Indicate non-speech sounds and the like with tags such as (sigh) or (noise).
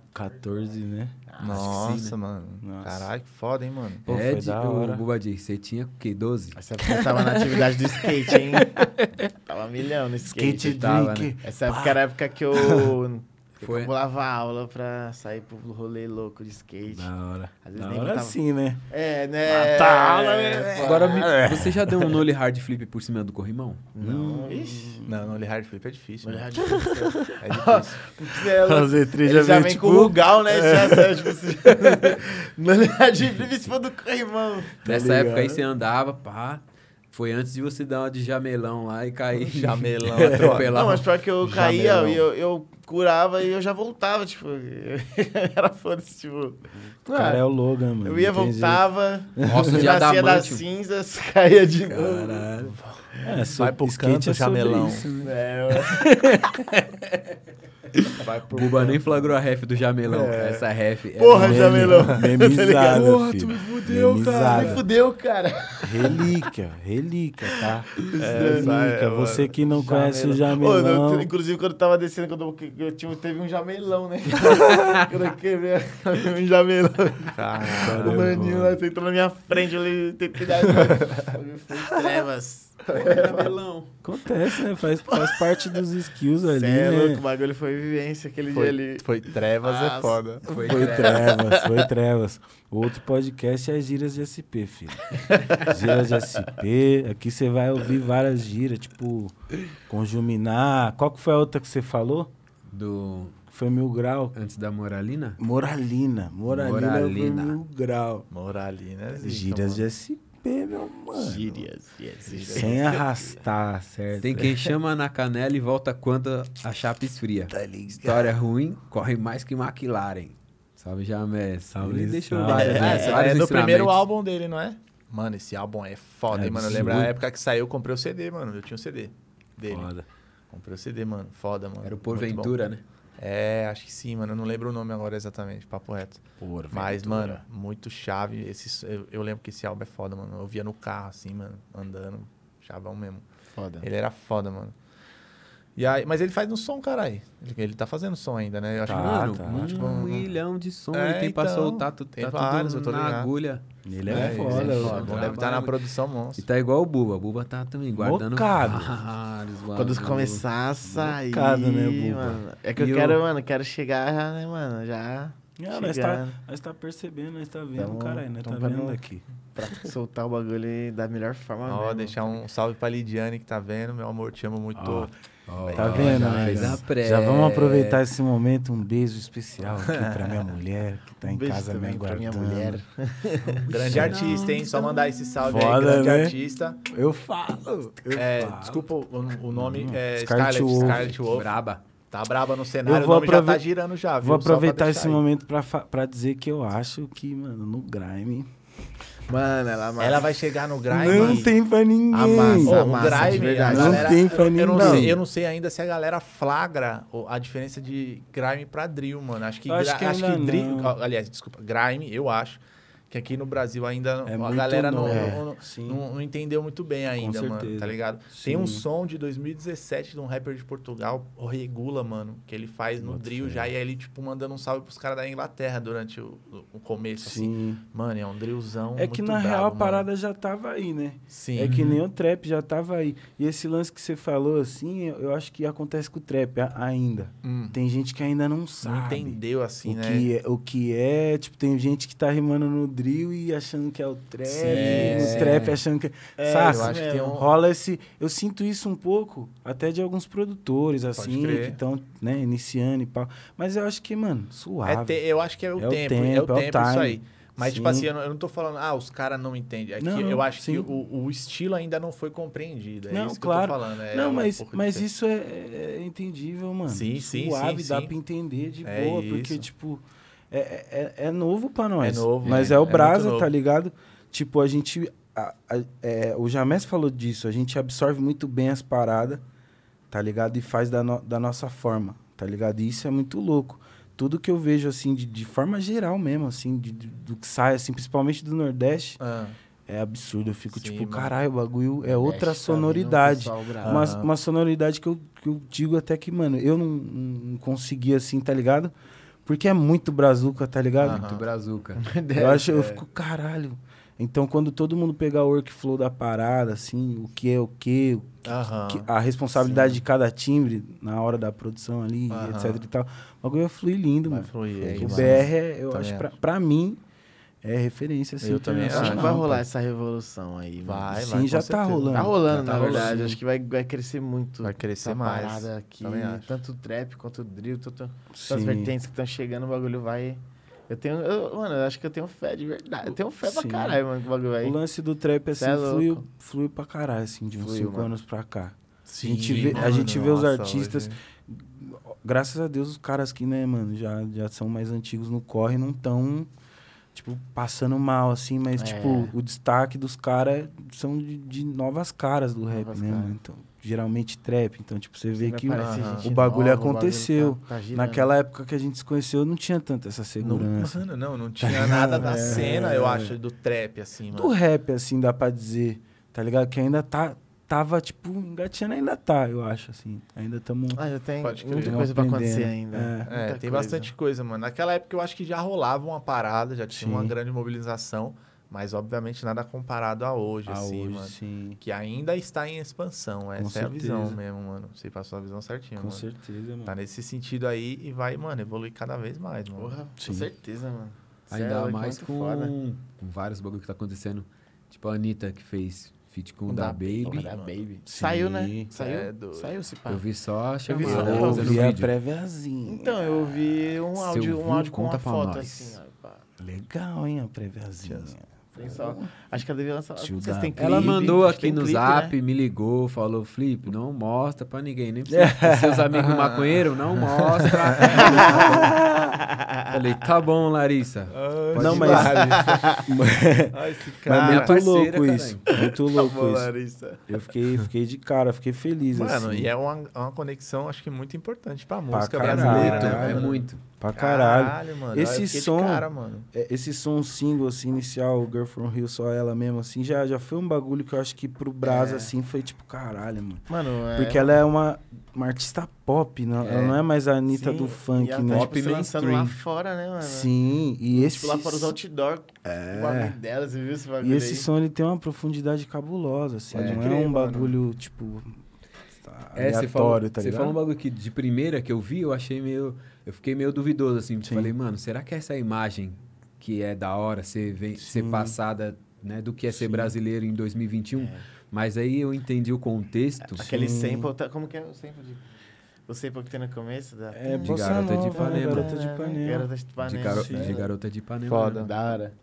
14, né? Nossa, sim, né? mano. Nossa. Caralho, que foda, hein, mano. Pô, é, foi de, da hora. Você tinha o quê? 12? Essa época tava na atividade do skate, hein? (laughs) tava milhão no skate. Skate tava, drink. né? Essa época era a época que eu... Foi. Eu pulava aula pra sair pro rolê louco de skate. Da hora. Às vezes Da nem hora botava- sim, né? É, né? Mata a aula, né? Agora, me- você já deu um nollie hard flip por cima do corrimão? Não, ixi. Não, no hard flip é difícil. Olha, mano. já- É difícil. (laughs) (laughs) Ela- O Z3 Ele já vem tipo... com o Rugal, né? Já sabe, tipo assim. (laughs) É de flip em cima do corrimão. Nessa ligado? época aí você andava, pá. Foi antes de você dar uma de jamelão lá e cair. (laughs) Jamelão. (laughs) atropelar. Não, mas pior que eu caía Jamelão. e eu, eu curava e eu já voltava, tipo. (laughs) Era foda-se, tipo. O cara é o Logan, mano. eu ia, tem voltava, Roça de nascia das adamantium. cinzas, caía de novo. Caralho. É, Vai pro skate canto, é jamelão. isso, né? É, O Buba nem flagrou a ref do jamelão. Essa ref. é Porra, meme. jamelão. Memizada, (laughs) Porra, filho. tu me fudeu, cara. Memizada. Me fudeu, cara. Relíquia, relíquia, tá? Relíquia. é, Você que não conhece o Ô, jamelão... eu- inclusive, quando eu tava descendo, quando eu, eu tinha, teve um jamelão, né? (laughs) quando eu quebrei um jamelão. Caralho. O maninho lá, você entrou na minha frente, eu tentei dar. (laughs) Foi trevas. Cabelão. Acontece, né? Faz, faz parte dos skills ali, Cê é né? louco, o bagulho foi vivência aquele dia Foi, ali. foi trevas, é Nossa. foda. Foi, Foi trevas, foi trevas. O outro podcast é Giras de SP, filho. Giras de SP. Aqui você vai ouvir várias giras, tipo Conjuminar. Qual que foi a outra que você falou? Do. Foi Mil Grau. Antes da Moralina? Moralina. Moralina, Moralina. foi Mil Grau. Moralina. zica, Giras de SP, meu mano. Gírias, yes, yes. Sem arrastar, certo? Tem quem chama na canela e volta quando a chapa esfria. Tá ligado? História ruim, corre mais que McLaren. Salve, Jamé. Salve, Ele deixou salve. várias, É, né? Vários é do primeiro álbum dele, não é? Mano, esse álbum é foda, É hein, mano. Eu lembro a época que saiu, eu comprei o CD, mano. Eu tinha o CD dele. Foda. Comprei o CD, mano. Foda, mano. Era o. Porventura, né? É, acho que sim, mano. Eu não lembro o nome agora exatamente, papo reto. Porra, Mas, mano, muito chave. Esse, eu, eu lembro que esse álbum é foda, mano. Eu via no carro, assim, mano, andando. Chavão mesmo. Foda. Ele era foda, mano. E aí, mas ele faz um som, caralho. Ele, ele tá fazendo som ainda, né? Eu acho Tá, que, Mano, tá. um tipo, milhão de sons É, e tem pra então, soltar, tu, tem tá vários, eu tudo na agulha. Ele é, É, foda. ele é foda. Deve estar na produção monstro. E tá igual o Buba. O Buba tá também guardando Mocado. vários Quando bagulho. começar a sair, Bocado, né, Buba? mano. É que eu E eu- quero, mano, quero chegar já, né, mano, já Ah, nós, tá, nós tá percebendo, nós tá vendo, Tamo- caralho, nós tá tamo vendo aqui. pra soltar o bagulho da melhor forma Ó, mesmo. deixar um salve pra Lidiane que tá vendo. Meu amor, te amo muito. Ó, Ó, Tá vendo, já né? pré. Já vamos aproveitar esse momento, um beijo especial aqui pra minha (laughs) mulher, que tá Um em beijo casa me pra minha aguardando. mulher. (laughs) Grande artista, hein? Só mandar esse salve aí, Foda, grande né? artista. Eu falo, eu É, falo. desculpa o, o nome, é Scarlett Scarlett, Wolf. Scarlett Wolf. Braba. Tá braba no cenário, Eu vou o nome já tá girando já, viu? Vou aproveitar esse aí. momento pra, pra dizer que eu acho que, mano, no Grime. Mano, ela amassa. Ela vai chegar no Grime. Não tem pra ninguém. Amassa. Ô, o massa, de Grime, a verdade. Não galera, tem pra eu, eu não ninguém. sei, eu não sei ainda se a galera flagra a diferença de Grime pra Drill, mano. Acho que, acho gra- que acho que Drill, aliás, desculpa, Grime, eu acho que aqui no Brasil ainda É a galera não, não- É, sim. não- não entendeu muito bem ainda, mano, tá ligado? Tem um Sim. som de 2017 de um rapper de Portugal, o Regula, mano, que ele faz no Bota drill já, e aí ele, tipo, mandando um salve pros caras da Inglaterra durante o, o começo, assim. Sim. Mano, é um drillzão É que na brabo, real a mano. parada já tava aí, né? Sim. É que nem o trap já tava aí. E esse lance que você falou, assim, eu acho que acontece com o trap ainda. Hum. Tem gente que ainda não Não sabe. entendeu, assim, o, né? que é, o que é, tipo, tem gente que tá rimando no drill e achando que é o trap, Sim, no trap achando que É, eu acho que tem um- Rola esse. Eu sinto isso um pouco, até de alguns produtores, assim, que estão, né, iniciando e pau. Mas eu acho que, mano, É suave. te- eu acho que é o É o tempo, tempo, é o é o tempo isso time. aí. Mas, tipo Sim. assim, eu não, eu não tô falando, ah, os caras não entendem. É que Não, eu acho sim. que o, o estilo ainda não foi compreendido. É Não, isso que claro. eu tô falando. É não, mas, mas isso é, é entendível, mano. Sim, sim, Suave, sim, dá sim. pra entender de É boa, porque, isso. tipo, é, é, é novo pra nós. É novo, Mas é, é, é o muito Brasa, tá ligado? Tipo, a gente. a- a- é, o Jamés falou disso, a gente absorve muito bem as paradas, tá ligado? E faz da, no- da nossa forma, tá ligado? E isso é muito louco. Tudo que eu vejo, assim, de, de forma geral mesmo, assim, de- de- do que sai, assim, principalmente do Nordeste, Ah, é absurdo. Eu fico Sim, tipo, mano. caralho, o bagulho é outra um sonoridade. Uma, uma sonoridade que eu, que eu digo até que, mano, eu não, não consegui assim, tá ligado? Porque é muito brazuca, tá ligado? Aham. Muito brazuca. (laughs) Eu acho, eu fico, caralho. Então, quando todo mundo pegar o workflow da parada, assim, o que é o que, que- a responsabilidade de cada timbre na hora da produção ali, Aham. etc e tal, o bagulho vai fluir lindo, Vai mano. fluir. é o. BR, é, eu Também acho, pra, acho. pra mim, é referência, assim, Eu também Eu acho que vai rolar pai. essa revolução aí. Vai, Sim, vai. com já tá certeza. rolando. Tá rolando, tá na rolando. verdade. Acho que vai, vai crescer muito. Vai crescer essa mais. parada aqui. Também acho. Tanto o trap quanto o drill, tanto as Sim. vertentes que estão chegando, o bagulho vai. Eu tenho. eu- mano, eu acho que eu tenho fé de verdade. Eu tenho fé pra Sim. caralho, mano, que o bagulho vai. O lance do trap, assim, é fluiu, louco. fluiu pra caralho, assim, de uns Fluiu, 5 mano. anos pra cá. Sim, gente vê- a mano, gente vê os nossa, artistas- hoje- Graças a Deus, os caras que, né, mano, já, já são mais antigos no corre, não tão, tipo, passando mal, assim, mas, É. tipo, o destaque dos caras são de, de novas caras do rap, Novas né, caras. mano? Então, geralmente trap. Então, tipo, você vê Vai que o, o bagulho nova, aconteceu. tá- tá girando. naquela época que a gente se conheceu, não tinha tanta essa Não, segurança. mano, não, não tinha nada da (laughs) É. cena, eu acho, do trap, assim, mano. Do rap, assim, dá pra dizer, tá ligado? Que ainda tá, tava, tipo, engatinhando, ainda tá, eu acho, assim. Ainda estamos... Ah, já tem muita coisa pra acontecer ainda. É. É, tem coisa. bastante coisa, mano. Naquela época eu acho que já rolava uma parada, já tinha Sim. uma grande mobilização, Mas, obviamente, nada comparado a hoje, Ah, assim, hoje, mano. sim. Que ainda está em expansão. Essa é a visão certeza. mesmo, mano. Você passou a visão certinha, Com mano. certeza, mano. Tá nesse sentido aí e vai, mano, evoluir cada vez mais, mano. Porra, Sim. com certeza, mano. Cê é Ainda louco, mais com, foda. com vários bagulho que tá acontecendo. Tipo a Anitta que fez feat com o da da Baby. Da Baby. Sim. Saiu, né? É Saiu, doido. saiu esse pá. Eu vi só a vi chamada só- Eu ouvi a préviazinha. Então, eu ouvi um áudio, um áudio com uma foto, nós. assim, ó. Legal, hein, a préviazinha. Só. Acho que ela devia lançar. Vocês têm clipe? Ela mandou aqui no clipe, zap, né? me ligou, falou, Flip, não mostra pra ninguém, nem precisa. (laughs) Seus amigos maconheiros, não mostra. (laughs) Falei, tá bom, Larissa. Pode Não, mas-. (laughs) Ai, esse Mas muito parceira, louco isso. Muito louco Boa, isso. Larissa. Eu fiquei, fiquei de cara, fiquei feliz, Mano, assim. e é uma, uma conexão, acho que muito importante pra música caralho, brasileira. né, é mano? muito. Pra caralho. mano. Esse som- Cara, mano. É, Esse som single, assim, inicial, Girl From Rio, só ela mesmo, assim, já, já foi um bagulho que eu acho que pro Brasa, É. assim, foi tipo, caralho, mano. Mano, é. Porque ela é uma, uma artista pop, não, ela É. não é mais a Anitta Sim, do e funk, ela né? Tá, Pop tipo, lançando lá mainstream. fora, né, mano? Sim, e esse... Tipo, lá fora os outdoor. É. O bagulho dela, você viu esse bagulho E esse aí? som, ele tem uma profundidade cabulosa, assim, Pode não crer, é um mano. bagulho, tipo, tá, É, você falou, aleatório, tá você ligado? falou um bagulho que de primeira que eu vi, eu achei meio. Eu fiquei meio duvidoso, assim. Sim. Falei, mano, será que essa imagem que é da hora ser, vem, ser passada, né, do que é ser Sim. brasileiro em 2021? É. Mas aí eu entendi o contexto. Aquele Sim. sample, tá- como que é o sample de... O sample que tem no começo da... É, De garota de nova, né? Ipanema. Garota de Ipanema. Garota de De, Ipanema. garo- sim. de garota de Ipanema. Foda. né? Da hora.